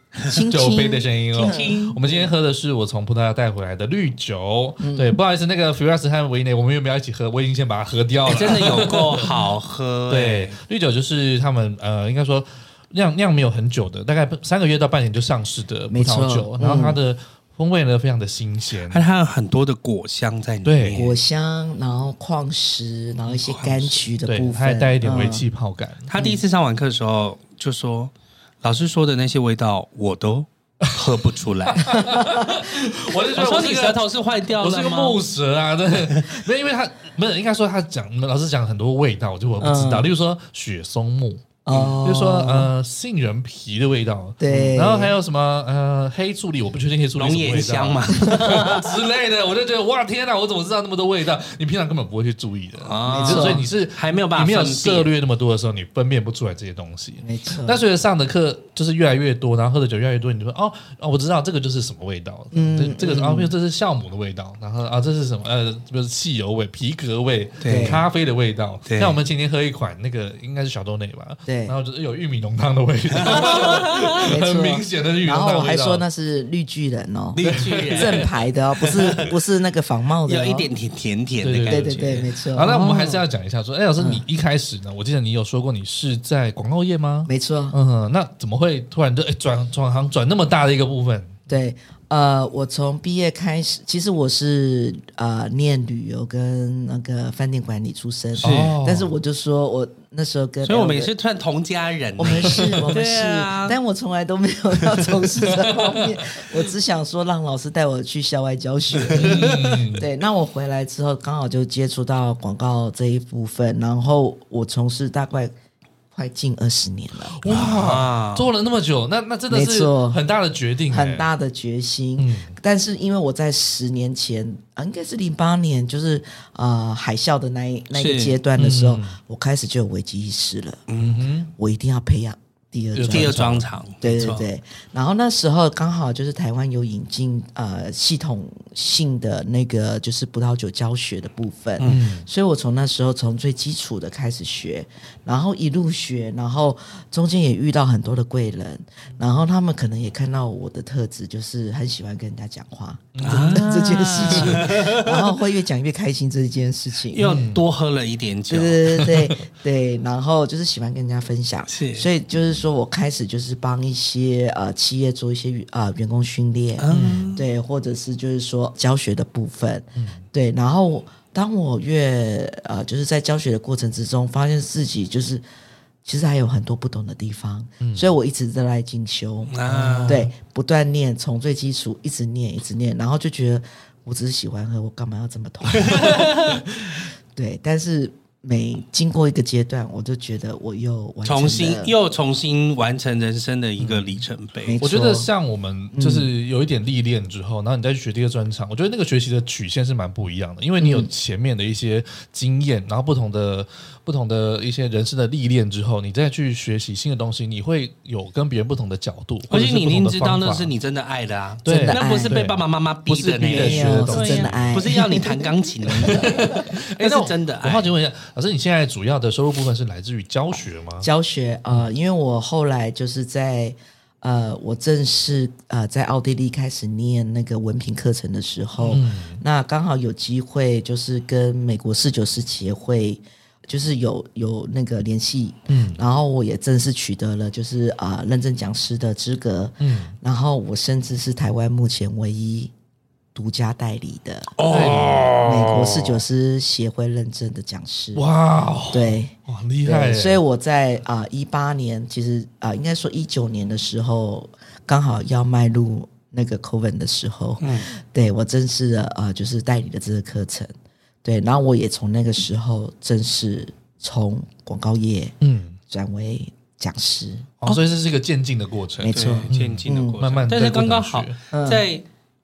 酒杯的声音哦。我们今天喝的是我从葡萄牙带回来的绿酒。对，不好意思，那个 Firas 和维内，我们有没有一起喝？我已经先把它喝掉了。真的有够好喝。对，绿酒就是他们呃，应该说酿酿没有很久的，大概三个月到半年就上市的葡萄酒。然后它的风味呢，非常的新鲜，它有很多的果香在里面。对，果香，然后矿石，然后一些柑橘的部分，它还带一点微气泡感。他第一次上完课的时候。就说老师说的那些味道我都喝不出来，我就觉得我你舌头是坏掉了，我是个木舌啊，对，没有，因为他没有，应该说他讲老师讲很多味道，我就我不知道，例如说雪松木。哦，就是说呃，杏仁皮的味道，对，然后还有什么呃，黑醋栗，我不确定黑醋栗什么味道。嘛。之类的，我就觉得哇天哪，我怎么知道那么多味道？你平常根本不会去注意的。啊，所以你是还没有办法，你没有涉略那么多的时候，你分辨不出来这些东西。没错。那随着上的课就是越来越多，然后喝的酒越来越多，你就说哦哦，我知道这个就是什么味道，嗯，这这个是啊，比如这是酵母的味道，然后啊这是什么？呃，比如汽油味、皮革味、对，咖啡的味道。对，像我们今天喝一款那个应该是小豆奶吧，对。然后就是有玉米浓汤的味道，很明显的玉米浓汤。然后我还说那是绿巨人哦，绿巨人正牌的哦，不是 不是那个仿冒的，有一点甜甜甜的感觉。对对对，没错。好，那我们还是要讲一下，说，哎，老师，你一开始呢，我记得你有说过你是在广告业吗？没错。嗯，那怎么会突然就哎转转行转那么大的一个部分？对。呃，我从毕业开始，其实我是呃念旅游跟那个饭店管理出身，是，但是我就说我那时候跟，所以我们也是算同家人，我们是，我们是，啊、但我从来都没有要从事这方面，我只想说让老师带我去校外教学。嗯、对，那我回来之后刚好就接触到广告这一部分，然后我从事大概。快近二十年了，哇，做了那么久，那那真的是很大的决定，很大的决心。嗯，但是因为我在十年前啊，应该是零八年，就是呃海啸的那一那一阶段的时候，嗯、我开始就有危机意识了。嗯哼，我一定要培养。第二第二专场，对对对，然后那时候刚好就是台湾有引进呃系统性的那个就是葡萄酒教学的部分，嗯，所以我从那时候从最基础的开始学，然后一路学，然后中间也遇到很多的贵人，然后他们可能也看到我的特质，就是很喜欢跟人家讲话啊。这件事情，然后会越讲越开心这件事情，又 多喝了一点酒，对对对对对，然后就是喜欢跟人家分享，是，所以就是。说我开始就是帮一些呃企业做一些呃员工训练，嗯，对，或者是就是说教学的部分，嗯，对。然后当我越呃就是在教学的过程之中，发现自己就是其实还有很多不懂的地方，嗯，所以我一直都在进修，啊，对，不断念，从最基础一直念一直念，然后就觉得我只是喜欢喝，我干嘛要这么痛？对，但是。每经过一个阶段，我就觉得我又完重新又重新完成人生的一个里程碑。嗯、我觉得像我们就是有一点历练之后，嗯、然后你再去学第二专场，我觉得那个学习的曲线是蛮不一样的，因为你有前面的一些经验，然后不同的。不同的一些人生的历练之后，你再去学习新的东西，你会有跟别人不同的角度。而且你已经知道那是你真的爱的啊，对，那不是被爸爸妈妈逼的那个学的东西，真的爱，不是要你弹钢琴的。哎，那是真的爱。我好奇问一下，老师，你现在主要的收入部分是来自于教学吗？教学呃，因为我后来就是在呃，我正式呃在奥地利开始念那个文凭课程的时候，嗯、那刚好有机会就是跟美国四九四协会。就是有有那个联系，嗯，然后我也正式取得了就是啊、呃、认证讲师的资格，嗯，然后我甚至是台湾目前唯一独家代理的哦，美国四九师协会认证的讲师，哇，对，哇厉害，所以我在啊一八年，其实啊、呃、应该说一九年的时候，刚好要迈入那个 COVID 的时候，嗯，对我正式的啊、呃、就是代理的这个课程。对，然后我也从那个时候正式从广告业嗯。转为讲师，哦，所以这是一个渐进的过程，没错，渐进的过程，慢慢。但是刚刚好在